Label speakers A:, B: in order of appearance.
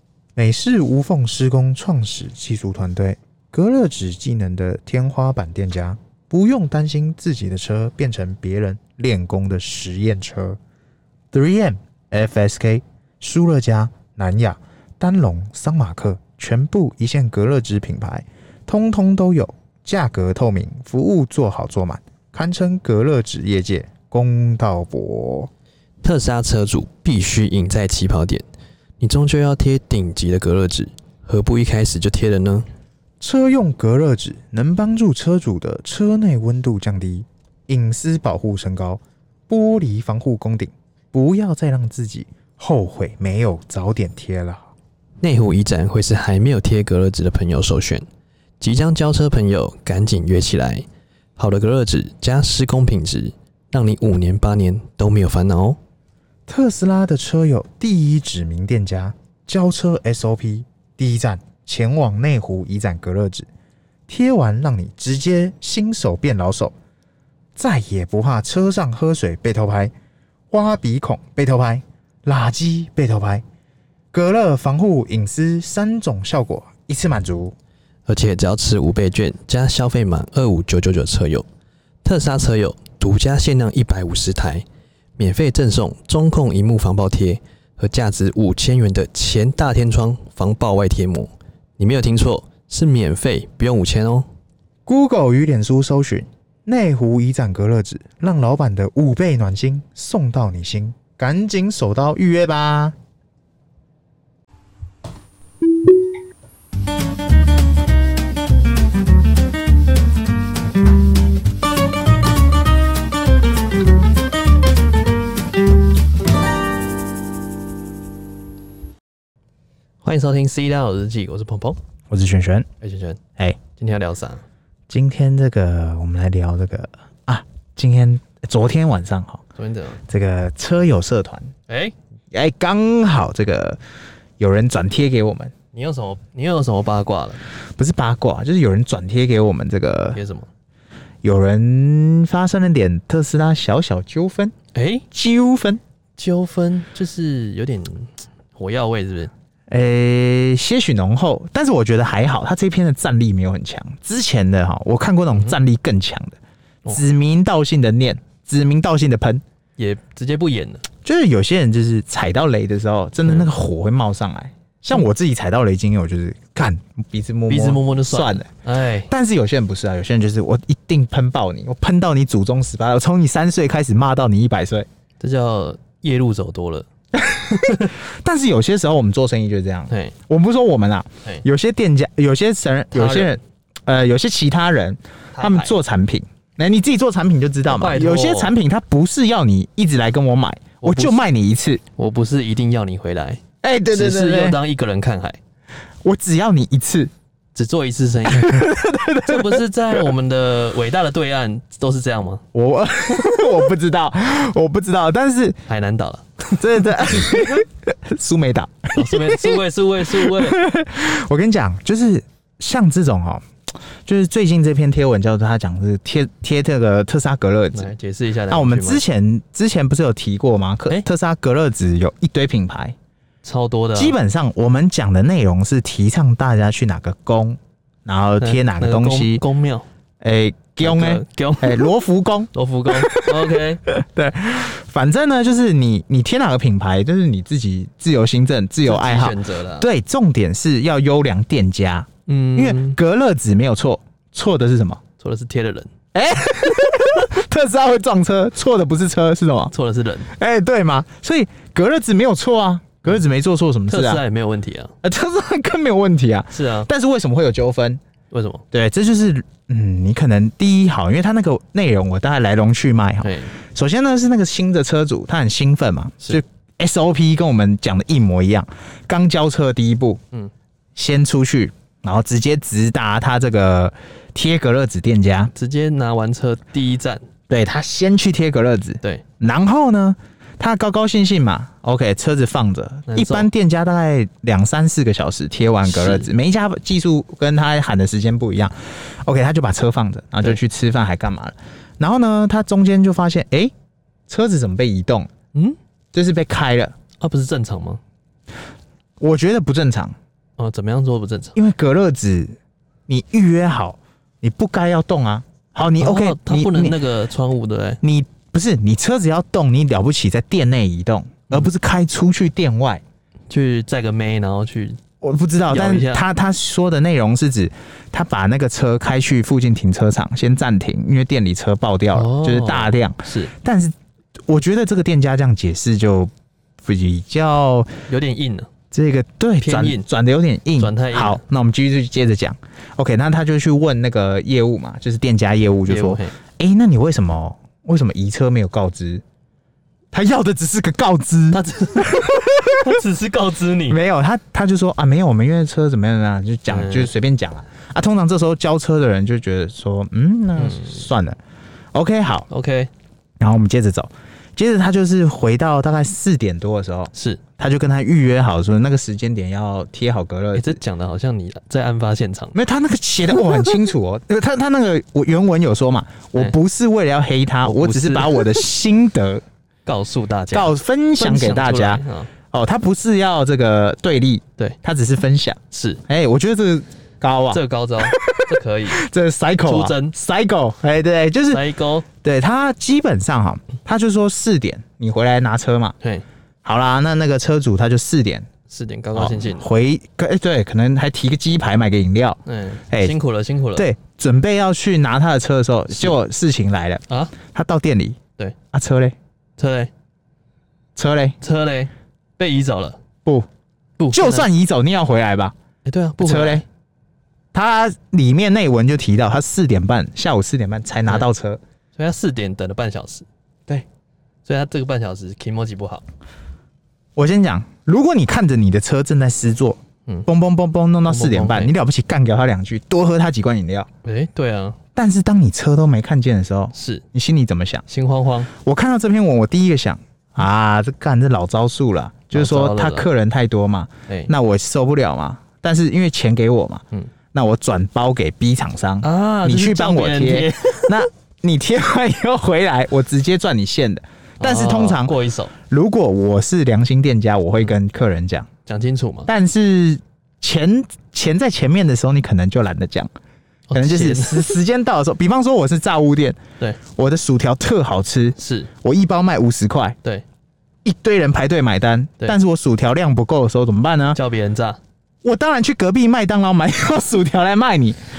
A: 美式无缝施工创始技术团队，隔热纸技能的天花板店家，不用担心自己的车变成别人练功的实验车。3M、FSK、舒乐家、南亚、丹龙、桑马克，全部一线隔热纸品牌，通通都有，价格透明，服务做好做满，堪称隔热纸业界公道伯。
B: 特斯拉车主必须赢在起跑点，你终究要贴顶级的隔热纸，何不一开始就贴了呢？
A: 车用隔热纸能帮助车主的车内温度降低，隐私保护升高，玻璃防护功顶，不要再让自己后悔没有早点贴了。
B: 内湖一站会是还没有贴隔热纸的朋友首选，即将交车朋友赶紧约起来。好的隔热纸加施工品质，让你五年八年都没有烦恼哦。
A: 特斯拉的车友第一指名店家，交车 SOP 第一站前往内湖一展隔热纸，贴完让你直接新手变老手，再也不怕车上喝水被偷拍、挖鼻孔被偷拍、垃圾被偷拍，隔热、防护、隐私三种效果一次满足。
B: 而且只要持五倍券加消费满二五九九九车友，特斯拉车友独家限量一百五十台，免费赠送中控荧幕防爆贴和价值五千元的前大天窗防爆外贴膜。你没有听错，是免费，不用五千哦。
A: Google 与脸书搜寻内湖一展隔热纸，让老板的五倍暖心送到你心，赶紧手刀预约吧！
B: 欢迎收听《C 大佬日记》，我是鹏鹏，
A: 我是璇璇，
B: 哎，璇璇，
A: 哎、
B: 今天要聊啥？
A: 今天这个我们来聊这个啊，今天昨天晚上哈，
B: 昨天怎么？
A: 这个车友社团，
B: 哎，
A: 哎、刚好这个有人转贴给我们，
B: 你有什么？你又有什么八卦了？
A: 不是八卦，就是有人转贴给我们这个，
B: 贴什么？
A: 有人发生了点特斯拉小小纠纷，
B: 哎，
A: 纠纷，
B: 纠纷就是有点嘖火药味，是不是？
A: 呃、些许浓厚，但是我觉得还好，他这篇的战力没有很强。之前的哈，我看过那种战力更强的，
B: 哦
A: 指名道姓的念，指名道姓的喷，
B: 也直接不演了。
A: 就是有些人就是踩到雷的时候，真的那个火会冒上
B: 嗯
A: 来。像我自己踩到雷经验，我就是干鼻子摸摸，
B: 鼻子摸摸就算了
A: 算了。
B: 哎，
A: 但是有些人不是啊，有些人就是我一定喷爆你，我喷到你祖宗十八代，我从你三岁开始骂到你一百岁。
B: 这叫夜路走多了。
A: 但是有些时候我们做生意就是这样，
B: 哎，
A: 我们不说我们啊
B: 嘿，
A: 有些店家、有些神、
B: 他人
A: 有些人，呃，有些其他人，他们做产品，来你自己做产品就知道嘛。
B: 哦拜托
A: 有些产品它不是要你一直来跟我买，
B: 我
A: 我
B: 不是
A: 就卖你一次。
B: 我不是一定要你回来，
A: 哎、对
B: 只
A: 对
B: 是
A: 对
B: 又
A: 对，
B: 当一个人看海，
A: 我只要你一次。
B: 只做一次 生意。这不是在我们的伟大的对岸都是这样吗？
A: 我 我不知道，我不知道，但是
B: 海南岛了，
A: 真的真的 苏梅岛，
B: 哦数位数位数位数 位，
A: 我跟你讲，就是像这种哦，就是最近这篇贴文叫做他讲是贴贴这个特斯拉隔热纸，
B: 来解释一下来去吗。
A: 那我们之前之前不是有提过吗？可
B: 哎
A: 特斯拉隔热纸有一堆品牌，
B: 超多的啊，
A: 基本上我们讲的内容是提倡大家去哪个宫，然后贴哪个东西，
B: 啊宫宫庙，
A: 哎，宫
B: 那
A: 哎
B: 个，宫
A: 哎，罗浮宫，
B: 罗浮宫 ，OK，
A: 反正呢就是你你贴哪个品牌，就是你自己自由行政、自由爱好。
B: 选择了。，
A: 对，重点是要优良店家，
B: 嗯，
A: 因为隔热纸没有错，错的是什么？
B: 错的是贴的人，
A: 特斯拉会撞车，错的不是车是什么？
B: 错的是人，
A: 哎、对吗？所以隔热纸没有错啊，隔热纸没做错什么
B: 特
A: 事
B: 斯
A: 啊
B: 拉，也没有问题啊。
A: 呃， 特斯拉更没有问题啊。
B: 是啊，
A: 但是为什么会有纠纷？
B: 为什么？
A: 对，这就是嗯，你可能第一好，因为他那个内容我大概来龙去脉哈。
B: 哎，
A: 首先呢是那个新的车主，他很兴奋嘛，
B: 是
A: 就 SOP 跟我们讲的一模一样，刚交车第一步，
B: 嗯
A: 嗯，先出去，然后直接直达他这个贴隔热纸店家，
B: 直接拿完车第一站，
A: 对他先去贴隔热纸，
B: 对，
A: 然后呢，他高高兴兴嘛，OK，车子放着
B: 没，错
A: 一般店家大概两三四个小时贴完隔热纸，每一家技术跟他喊的时间不一样，OK，他就把车放着，然后就
B: 对
A: 去吃饭还干嘛了。然后呢，他中间就发现，诶，车子怎么被移动？
B: 嗯，
A: 就是被开了，
B: 啊，不是正常吗？
A: 我觉得不正常，
B: 啊，怎么样做不正常？
A: 因为隔热纸你预约好，你不该要动啊。好，你
B: 哦
A: OK，、
B: 他
A: 你
B: 不能
A: 你
B: 那个窗户对不对？
A: 你不是你车子要动，你了不起在店内移动，而不是开出去店外。
B: 去载个妹，然后去
A: 我不知道，
B: 咬
A: 但
B: 一下
A: 是他他说的内容是指他把那个车开去附近停车场先暂停，因为店里车爆掉了，
B: 哦
A: 就是大量。
B: 是
A: 但是我觉得这个店家这样解释就比较
B: 有点硬啊了，
A: 这个对
B: 偏
A: 转
B: 硬
A: 转的有点硬，
B: 转太硬了
A: 好，那我们继续接着讲。OK，那他就去问那个业务嘛，就是店家业务，就
B: 业务
A: 说
B: 嘿：“
A: 哎、那你为什么为什么移车没有告知？他要的只是个告知，
B: 他只 他只是告知你，
A: 没有，他他就说啊，没有，我们因为车怎么样啊，就讲
B: 嗯
A: 就是随便讲啊。啊，通常这时候交车的人就觉得说，嗯，那
B: 嗯
A: 算了、o k 好，
B: OK，
A: 然后我们接着走。接着他就是回到大概四点多的时候，
B: 是，
A: 他就跟他预约好说那个时间点要贴好隔热
B: 哎，
A: 纸。
B: 这讲的好像你在案发现场，
A: 没有，他那个写的我很清楚 哦，呃他他那个我原文有说嘛，我
B: 哎
A: 不是为了要黑他，
B: 我不
A: 我只是
B: 是
A: 把我的 心得
B: 告诉大家，
A: 告分
B: 分
A: 享给
B: 享
A: 大
B: 出
A: 家
B: 来啊，
A: 哦，他不是要这个对立，
B: 对，
A: 他只是分享。
B: 是
A: 哎、我觉得这个高啊，
B: 这个高 招，这可以，
A: 这 cycle 啊
B: 出征
A: cycle，哎、对，就是
B: 来一勾，
A: 对他基本上哈，他就说四点你回来拿车嘛，
B: 嘿，
A: 好啦，那那个车主他就四点
B: 四点高高兴兴
A: 哦，回，哎、对，可能还提个鸡排买个饮料，
B: 嗯，
A: 哎
B: 辛苦了，辛苦了，
A: 对，准备要去拿他的车的时候，结果事情来了，
B: 啊，
A: 他到店里，
B: 对，
A: 啊车嘞，
B: 车嘞，
A: 车嘞，
B: 车嘞，被移走了，
A: 不，
B: 不，
A: 就算移走你也要回来吧，
B: 哎，对啊，不回
A: 车
B: 来
A: 嘞。他里面内文就提到，他四点半，下午四点半才拿到车，
B: 所以他四点等了半小时，
A: 对，
B: 所以他这个半小时 k i m o j i 不好，
A: 我先讲，如果你看着你的车正在失座，
B: 嗯
A: 嘣嘣嘣嘣弄到
B: 嘣嘣
A: 四点
B: 嘿
A: 半，你了不起干掉他两句，多喝他几罐饮料。
B: 哎，对啊，
A: 但是当你车都没看见的时候，
B: 是
A: 你心里怎么想？
B: 心慌慌，
A: 我看到这篇文，我第一个想啊，这干这老招数了，就是说
B: 老招
A: 他
B: 了
A: 客人太多嘛，
B: 哎，
A: 那我受不了嘛。但是因为钱给我嘛，
B: 嗯
A: 那我转包给 B 厂商，
B: 啊，
A: 你
B: 就是
A: 去
B: 叫
A: 帮我
B: 别人
A: 贴，那你贴完以后回来，我直接赚你现的。但是通常
B: 哦过一手
A: 如果我是良心店家，我会跟客人讲。
B: 讲清楚嘛，
A: 但是钱钱在前面的时候，你可能就懒得讲，可能就是
B: 哦钱
A: 时时间到的时候，比方说我是炸物店，
B: 对，
A: 我的薯条特好吃，
B: 是
A: 我一包卖五十块，
B: 对，
A: 一堆人排队买单，
B: 对
A: 但是我薯条量不够的时候怎么办呢？
B: 叫别人炸，
A: 我当然去隔壁麦当劳买薯条来卖你，